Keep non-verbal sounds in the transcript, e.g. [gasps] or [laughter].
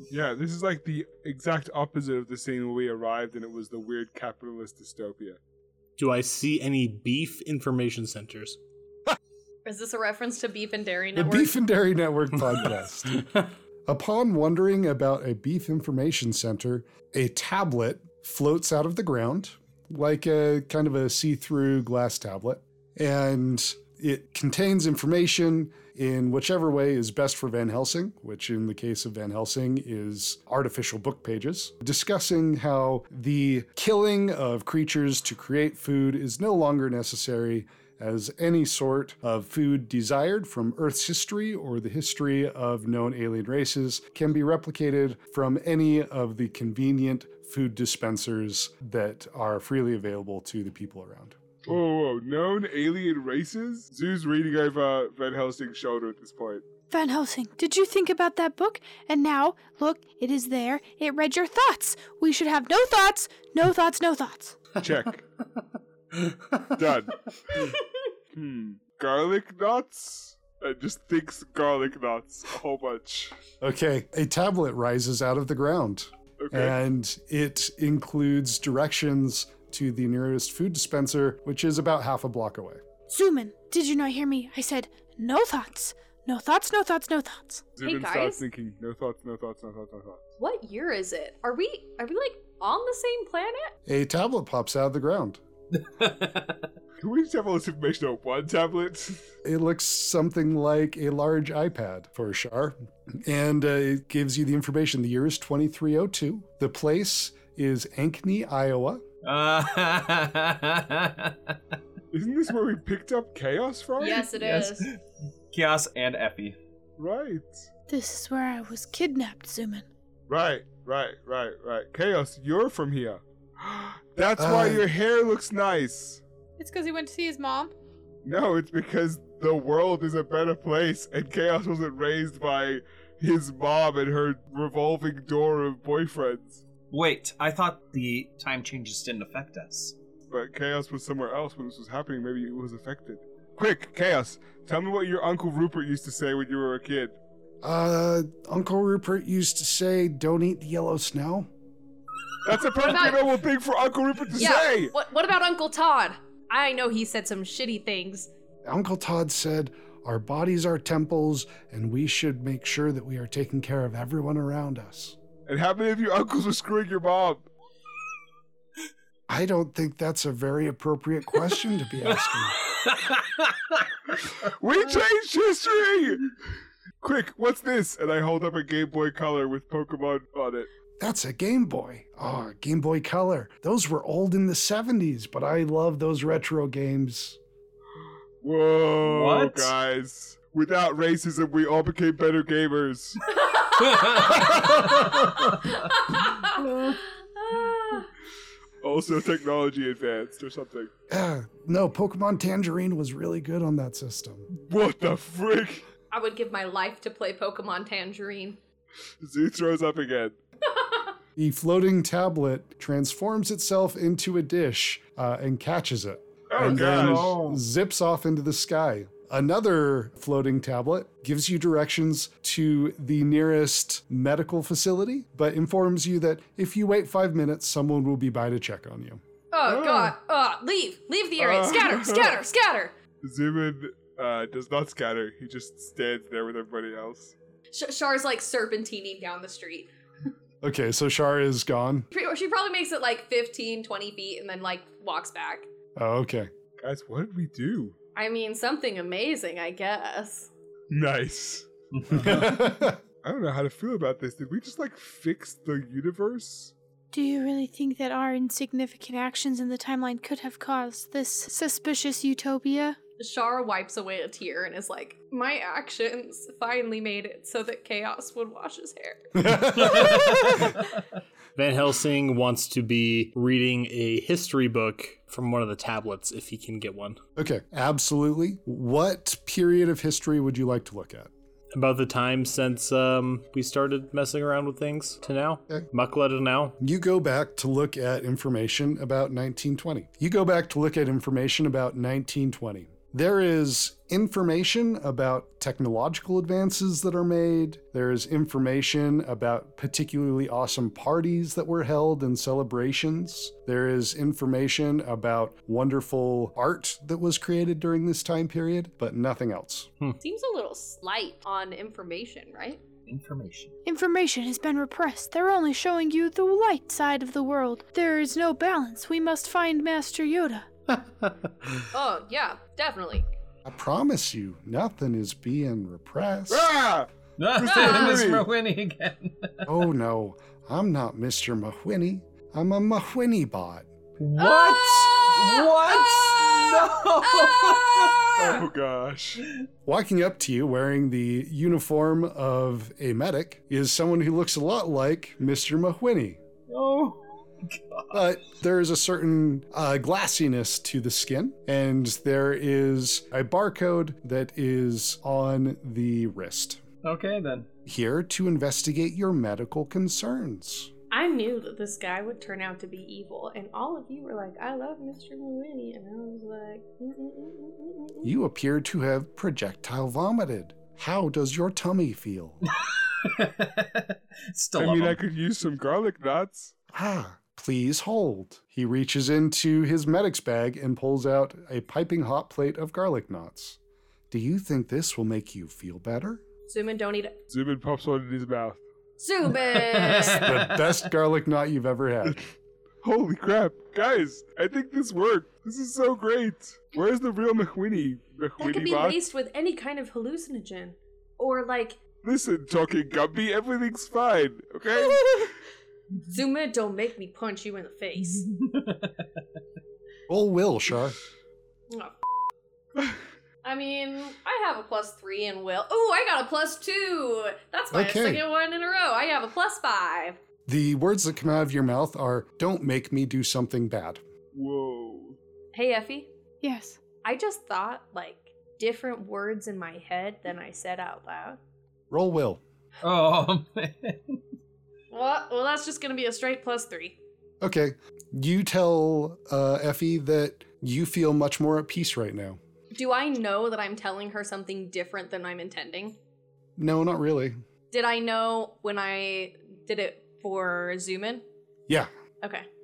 Yeah, this is like the exact opposite of the scene where we arrived, and it was the weird capitalist dystopia. Do I see any beef information centers? Is this a reference to Beef and Dairy The Network? Beef and Dairy Network podcast. [laughs] Upon wondering about a beef information center, a tablet floats out of the ground, like a kind of a see through glass tablet, and it contains information in whichever way is best for Van Helsing, which in the case of Van Helsing is artificial book pages, discussing how the killing of creatures to create food is no longer necessary as any sort of food desired from Earth's history or the history of known alien races can be replicated from any of the convenient food dispensers that are freely available to the people around. Whoa, whoa, known alien races? Zoo's reading over Van Helsing's shoulder at this point. Van Helsing, did you think about that book? And now, look, it is there. It read your thoughts. We should have no thoughts, no thoughts, no thoughts. Check. Done. hmm. Garlic nuts? I just thinks garlic nuts a whole bunch. Okay, a tablet rises out of the ground. Okay. And it includes directions to the nearest food dispenser, which is about half a block away. Zoomin, did you not hear me? I said, no thoughts, no thoughts, no thoughts, no thoughts. Zoom Hey, and start guys. thinking. No thoughts, no thoughts, no thoughts, no thoughts. What year is it? Are we are we like on the same planet? A tablet pops out of the ground. Can we just have all this information on one tablet? [laughs] It looks something like a large iPad for Shar, and uh, it gives you the information. The year is 2302. The place is Ankeny, Iowa. Uh, [laughs] Isn't this where we picked up chaos from? Yes, it is. Yes. [laughs] Chaos and Effie. Right. This is where I was kidnapped, Zoomin. Right, right, right, right. Chaos, you're from here. [gasps] That's why Uh. your hair looks nice. It's because he went to see his mom. No, it's because the world is a better place and Chaos wasn't raised by his mom and her revolving door of boyfriends. Wait, I thought the time changes didn't affect us. But Chaos was somewhere else when this was happening. Maybe it was affected. Quick, Chaos, tell me what your Uncle Rupert used to say when you were a kid. Uh, Uncle Rupert used to say, "Don't eat the yellow snow." That's a perfectly about- normal thing for Uncle Rupert to say! What what about Uncle Todd? I know he said some [laughs] shitty things. [laughs] Uncle Todd said, "Our bodies are temples, and we should make sure that we are taking care of everyone around us." And how many of your uncles were screwing your mom? I don't think that's a very appropriate question to be asking. We changed history! Quick, what's this? And I hold up a Game Boy Color with Pokemon on it. That's a Game Boy. Oh, Game Boy Color. Those were old in the 70s, but I love those retro games. Whoa, What? guys. Without racism, we all became better [laughs] gamers. Ah. also, technology advanced or something. Ah, no, Pokemon Tangerine was really good on that system. What the frick? I would give my life to play Pokemon Tangerine. Zoo throws up again. The floating tablet transforms itself into a dish uh, and catches it, Oh, and then gosh. zips off into the sky. Another floating tablet gives you directions to the nearest medical facility, but informs you that if you wait five minutes, someone will be by to check on you. Oh Ah. Oh. god. Oh, leave. Leave the area. Ah. Scatter, [laughs] scatter, scatter. Zuman uh, does not scatter. He just stands there with everybody else. Sh- Char's like serpentining down the street. Okay, so Shar is gone. Pre- or She probably makes it like 15, 20 feet and then like walks back. Oh, okay. Guys, what did we do? I mean, something amazing, I guess. Nice. I don't know how to feel about this. Did we just like fix the universe? Do you really think that our insignificant actions in the timeline could have caused this suspicious utopia? Shar wipes away a tear and is like, My actions finally made it so that Chaos would wash his hair. Van Helsing wants to be reading a history book from one of the tablets if he can get one. okay, absolutely. What period of history would you like to look at? About the time since um, we started messing around with things to now. Okay. Mukla to now. You go back to look at information about 1920. You go back to look at information about 1920. There is information about technological advances that are made. There is information about particularly awesome parties that were held and celebrations. There is information about wonderful art that was created during this time period, but nothing else. Hmm. Seems a little slight on information, right? Information. Information has been repressed. They're only showing you the light side of the world. There is no balance. We must find Master Yoda. Oh, yeah, definitely. I promise you, nothing is being repressed. Ah! [laughs] Miss Rowini again. [laughs] oh no, I'm not Mr. Mahwinny. I'm a Mahwinny bot. Ah! Ah! What? what? no! Oh gosh. Walking up to you wearing the uniform of a medic is someone who looks a lot like Mr. Mahwini. Oh. But there is a certain uh, glassiness to the skin, and there is a barcode that is on the wrist. Okay then. Here to investigate your medical concerns. I knew that this guy would turn out to be evil, and all of you were like, I love Mr. Mulini. And I was like, "Mm, mm, mm, mm, mm, mm." You appear to have projectile vomited. How does your tummy feel? Still I love mean, I him. could use some garlic nuts. ah, please hold. He reaches into his medic's bag and pulls out a piping hot plate of garlic knots. Do you think this will make you feel better? Zubin, don't eat it. Zubin pops one in his mouth. [laughs] Zubin! The best garlic knot you've ever had. Holy crap, guys! I think this worked. This is so great. Where's the real McWinnie? that could McWinnie be box. laced with any kind of hallucinogen. Or like, Listen, talking Gumby, everything's fine. Okay. [laughs] Zuma, don't make me punch you in the face. [laughs] Roll will, Shar. Oh, f- I mean, I have a plus three in will. Oh, I got a plus two. That's my Okay. second one in a row. I have a plus five. The words that come out of your mouth are don't make me do something bad. Whoa. Hey, Effie. Yes. I just thought like different words in my head than I said out loud. Roll will. Oh [laughs] man. Well, well, that's just gonna be a straight plus three. Okay. You tell uh, Effie that you feel much more at peace right now. Do I know that I'm telling her something different than I'm intending? No, not really. Did I know when I did it for zoom in? Yeah. Okay.